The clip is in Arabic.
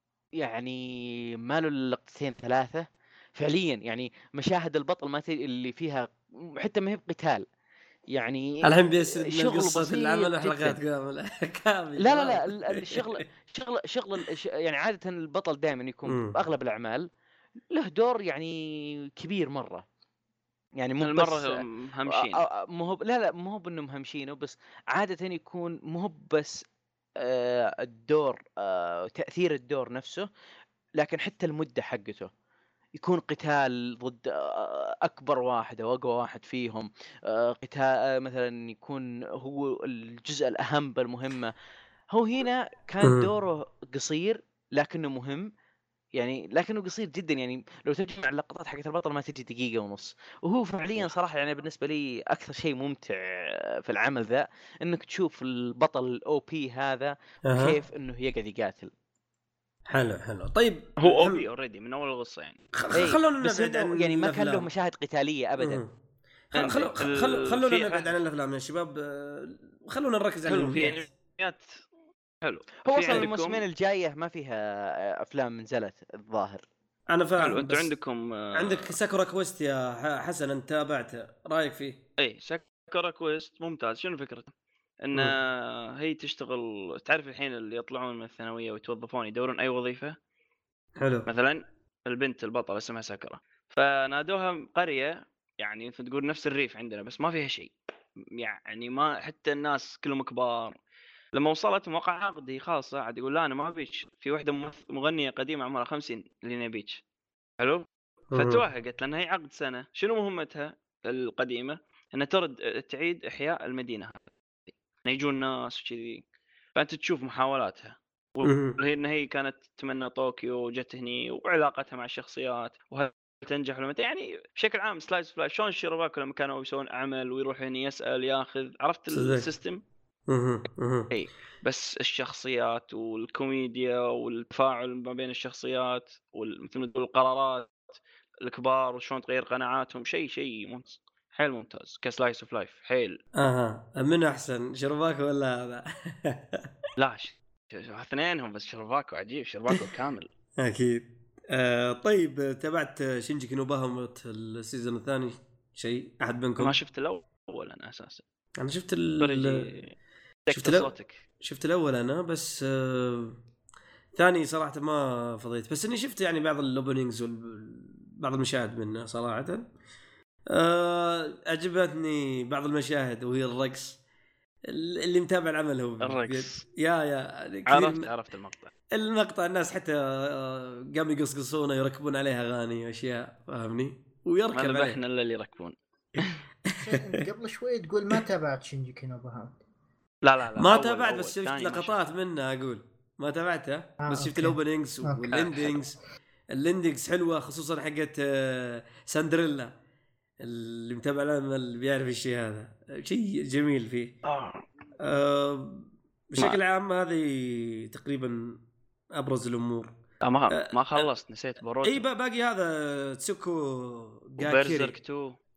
يعني ما له لقطتين ثلاثه فعليا يعني مشاهد البطل ما تدري اللي فيها حتى ما هي بقتال يعني الحين بيسردنا شغل قصه بسيط العمل جداً. وحلقات كامله كامله لا لا لا ال- الشغل شغل شغل الش- يعني عاده البطل دائما يكون مم. باغلب الاعمال له دور يعني كبير مره يعني مو بس المره همشين أ- أ- مو هو لا لا مو هو بانهم همشينه بس عاده يكون مو هو بس آه، الدور آه، تاثير الدور نفسه لكن حتى المده حقته يكون قتال ضد آه، اكبر واحد او اقوى واحد فيهم آه، قتال آه، مثلا يكون هو الجزء الاهم بالمهمه هو هنا مم. كان دوره قصير لكنه مهم يعني لكنه قصير جدا يعني لو تجمع اللقطات حقت البطل ما تجي دقيقه ونص وهو فعليا صراحه يعني بالنسبه لي اكثر شيء ممتع في العمل ذا انك تشوف البطل الاو بي هذا أها. كيف انه يقعد يقاتل حلو حلو طيب هو خل- اوبي اوريدي من اول القصه يعني خ- إي، خلونا إيه، بس نبعد إنه عن يعني ما كان له الأفلام. مشاهد قتاليه ابدا مهم. خل- خلو- خل- خل- يعني ال- خلونا في- نبعد عن الافلام يا شباب آه، خلونا نركز على حلو في الأنميات. انميات حلو هو في اصلا عندكم- الموسمين الجايه ما فيها افلام نزلت الظاهر انا حلو فاهم انتم بس عندكم آه، عندك ساكورا كويست يا ح- حسن انت تابعته رايك فيه؟ إيه، اي ساكورا كويست ممتاز شنو فكرته؟ ان هي تشتغل تعرف الحين اللي يطلعون من الثانويه ويتوظفون يدورون اي وظيفه حلو مثلا البنت البطله اسمها ساكرا فنادوها قريه يعني مثل تقول نفس الريف عندنا بس ما فيها شيء يعني ما حتى الناس كلهم كبار لما وصلت موقع عقدي خاصة عاد يقول لا انا ما ابيك في واحدة ممث- مغنية قديمة عمرها 50 اللي نبيك حلو امم. فتوهقت لان هي عقد سنة شنو مهمتها القديمة انها ترد آه، تعيد احياء المدينة هذه إن يجون ناس وكذي فانت تشوف محاولاتها مهم. هي ان هي كانت تتمنى طوكيو وجت هني وعلاقتها مع الشخصيات وهل تنجح ولا ما تنجح. يعني بشكل عام سلايس فلاي شلون شيروباكو لما كانوا يسوون عمل ويروح هني يسال ياخذ عرفت صدق. السيستم مهم. مهم. إيه. بس الشخصيات والكوميديا والتفاعل ما بين الشخصيات وال- مثل ما تقول القرارات الكبار وشلون تغير قناعاتهم شيء شيء ممتاز حيل ممتاز كسلايس اوف لايف حيل اها من احسن شرباك ولا هذا؟ لا ش- ش- اثنينهم بس شرباكو عجيب شرباكو كامل اكيد آه طيب تابعت شينجي كينوباهم السيزون الثاني شيء احد منكم؟ ما شفت الاول انا اساسا انا شفت ال... فرجي شفت شفت لو- صوتك شفت الاول انا بس آه، ثاني صراحه ما فضيت بس اني شفت يعني بعض الاوبننجز بعض المشاهد منه صراحه آه، عجبتني بعض المشاهد وهي الرقص ال- اللي متابع العمل هو الرقص. يا يا كثير عرفت من- عرفت المقطع المقطع الناس حتى آه، قاموا يقصقصونه يركبون عليها اغاني واشياء فاهمني ما ويركب عليها ذبحنا الا اللي يركبون قبل شوي تقول ما تابعت شينجي كينوبا لا لا لا ما أول- تابعت أول، بس شفت ثاني ما لقطات منه اقول ما تابعته آه، بس شفت أوكي. الاوبننجز أوكي. والاندنجز الاندنجز حلوه خصوصا حقت آه، سندريلا اللي متابع العمل اللي بيعرف الشيء هذا شيء جميل فيه آه. آه، بشكل نعم. عام هذه تقريبا ابرز الامور آه، ما ما خلصت نسيت باروتو اي أه، بقى- باقي هذا تسوكو وبرزرك جاكيري 2